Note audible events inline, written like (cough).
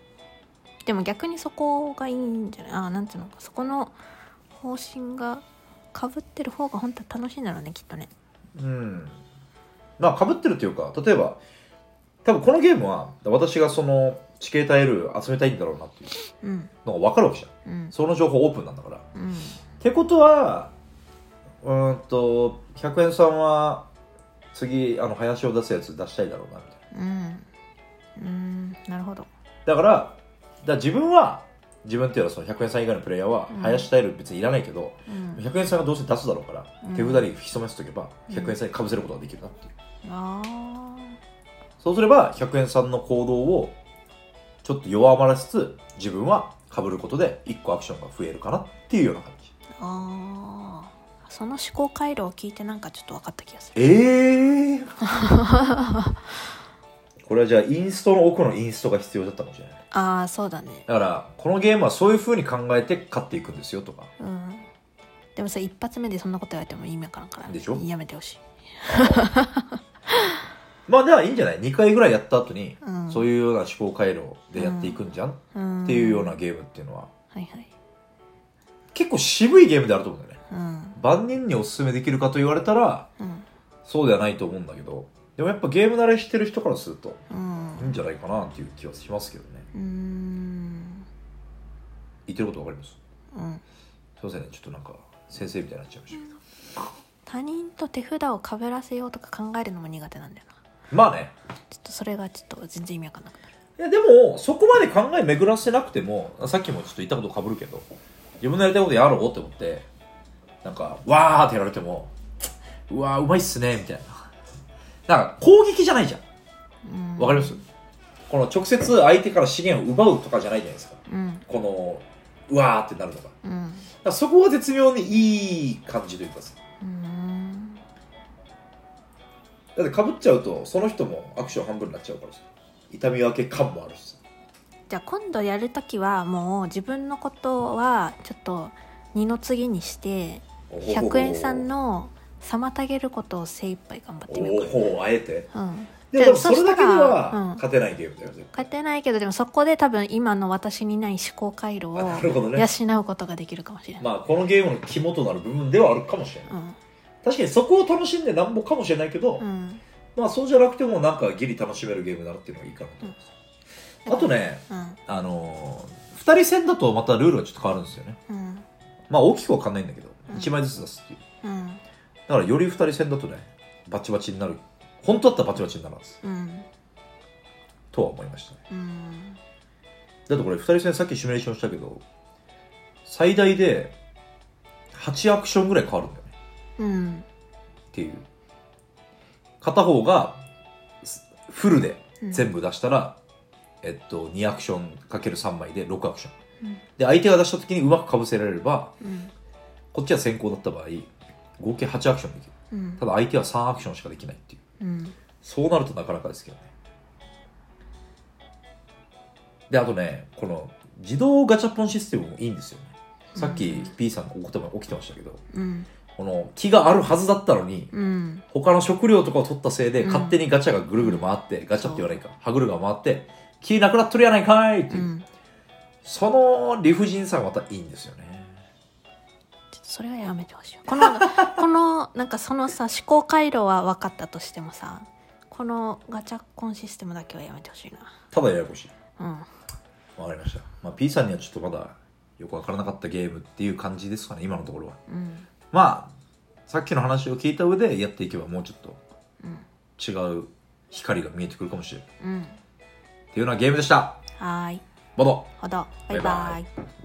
でも逆にそこがいいんじゃないあなんていうのかそこの方針がかぶってる方が本当は楽しいんだろうねきっとねうんまあかぶってるというか例えば多分このゲームは私がその地形タイル集めたいんだろうなっていううんのが分かるわけじゃんうんその情報オープンなんだからうんってことはうーんと100円さんは次あの林を出すやつ出したいだろうなみたいなうんうんなるほどだからだから自分は自分っていうのはその100円さん以外のプレイヤーはうん林タイル別にいらないけど、うん100円さんがどうせ出すだろうから、うん手札に潜めとけばうん100円さんにかぶせることができるなっていうあそうすれば100円さんの行動をちょっと弱まらしつつ自分はかぶることで1個アクションが増えるかなっていうような感じーあーその思考回路を聞いてなんかちょっと分かった気がするええ (laughs) これはじゃあインストの奥のインストが必要だったかもしれないああそうだねだからこのゲームはそういう風に考えて勝っていくんですよとかうんでもさ一発目でそんなこと言われても意味わからんからでしょやめてほしいまあではいいんじゃない2回ぐらいやった後に、うんそういうような思考回路でやっていくんじゃん、うんっていうようなゲームっていうのははいはい結構渋いゲームであると思うんだよねうん万人におすすめできるかと言われたらうんそうではないと思うんだけどでもやっぱゲーム慣れしてる人からするとうんいいんじゃないかなっていう気はしますけどねうーん言ってることわかりますうんすいませんねちょっとなんか先生みたいになっちゃいましたけど、他人と手札をかぶらせようとか考えるのも苦手なんだよなまあねちょっとそれがちょっと全然意味わかんなくなるいやでもそこまで考え巡らせなくてもさっきもちょっと言ったことかぶるけど自分のやりたいことやろうって思ってなんかわーってやられてもうわーうまいっすねみたいななんか攻撃じゃないじゃんうんわかりますこの直接相手から資源を奪うとかじゃないじゃないですかうんこのうわーってなるとかだかうんらそこは絶妙にいい感じというかさうんだってかぶっちゃうとその人もアクション半分になっちゃうからさ痛み分け感もあるしさじゃあ今度やるときはもう自分のことはちょっと二の次にして100円さんの妨げることを精一杯頑張ってみようかおおあえてなうんでもでもそれだけでそしたらうんは勝てないゲームだよね勝てないけどでもそこで多分今の私にない思考回路をなるほどね養うことができるかもしれない、まあこのゲームの肝となる部分ではあるかもしれない確かにそこを楽しんでなんぼかもしれないけど、うん、うん、まあそうじゃなくてもなんかギリ楽しめるゲームだなっていうのがいいかなと思います、あとねうんあのー、2人戦だとまたルールがちょっと変わるんですよねうんまあ大きくは変わんないんだけど、うん1枚ずつ出すっていううんだからより2人戦だとねバチバチになる本当だったらバチバチになるはずうんとは思いましたねうんだってこれ2人戦さっきシミュレーションしたけど最大で8アクションぐらい変わるんだよねうんっていう片方がすフルでうん全部出したら、えっと、2アクションかける3枚で6アクションうんで相手が出した時にうまくかぶせられればうんこっちは先行だった場合合計8アクションできるうんただ相手は3アクションしかできないっていううんそうなるとなかなかですけどねであとねこの自動ガチャポンシステムもいいんですよねさっき P さんのお言葉起きてましたけどうんこの木があるはずだったのにうん他の食料とかを取ったせいで、うん勝手にガチャがぐるぐる回って、ガチャって言わないか、歯車が回って、消えなくなっとるやないかいってういう、んその理不尽さがまたいいんですよね。ちょっとそれはやめてほしいこのこのなんかそのさ思考回路は分かったとしてもさこのガチャコンシステムだけはやめてほしいただややこしい。なわかりました。まあ、P さんにはちょっとまだよくわからなかったゲームっていう感じですかね、今のところは。うんうんまあ、さっきの話を聞いた上でやっていけばもうちょっうんと違う光が見えてくるかもしれない。うんっていうようなゲームでした。はーいボドほどバイババイバイ